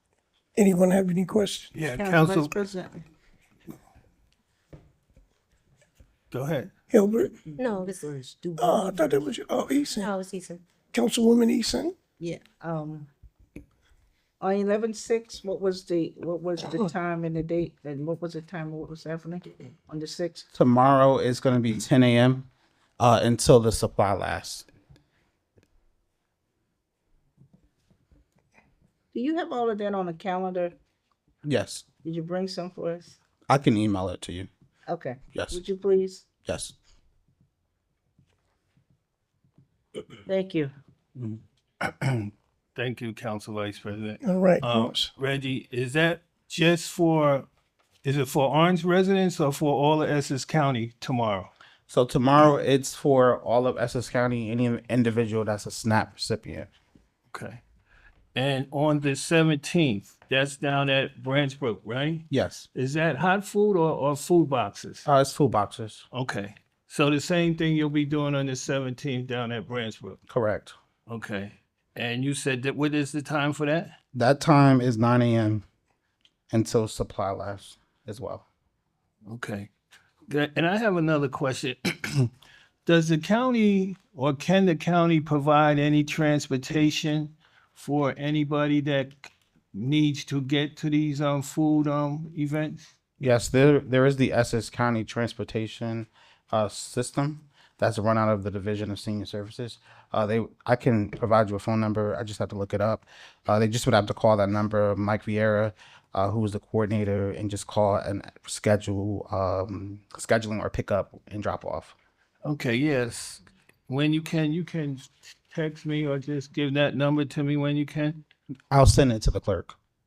Anyone have any questions? Yeah, Council Council, Vice President. go ahead. Hilbert? No, this is Uh, I thought that was, oh, Eason. no, it's Ethan. Councilwoman Eason? Yeah, um, on eleven six, what was the, what was the time and the date, and what was the time, of what was happening on the sixth? Tomorrow is going to be 10 a.m. Uh, until the supply lasts. Do you have all of that on the calendar? Yes, Did you bring some for us? I can email it to you. Okay. Yes, Would you please? yes. Thank you. Thank you, Council Vice President. All right. Um, Reggie, is that just for, is it for Orange residents or for all of Essex County tomorrow? So tomorrow it's for all of Essex County, any individual that's a SNAP recipient. Okay. And on the seventeenth, that's down at Branch Brook, right? Yes, Is that hot food or, or food boxes? uh, it's food boxes. Okay. So the same thing you'll be doing on the seventeenth down at Branch Brook. Correct. Okay. And you said that, what is the time for that? That time is 9 a.m. until supply lasts as well. Okay. Good. And I have another question. Does the county or can the county provide any transportation for anybody that needs to get to these um food um events? Yes, there there is the Essex County Transportation uh, System that's run out of the Division of Senior Services. Uh, they I can provide you a phone number. I just have to look it up. Uh, they just would have to call that number, Mike Vieira, uh, who is the coordinator, and just call and schedule um, scheduling or pickup and drop off. Okay, yes. When you can, you can text me or just give that number to me when you can. I'll send it to the clerk.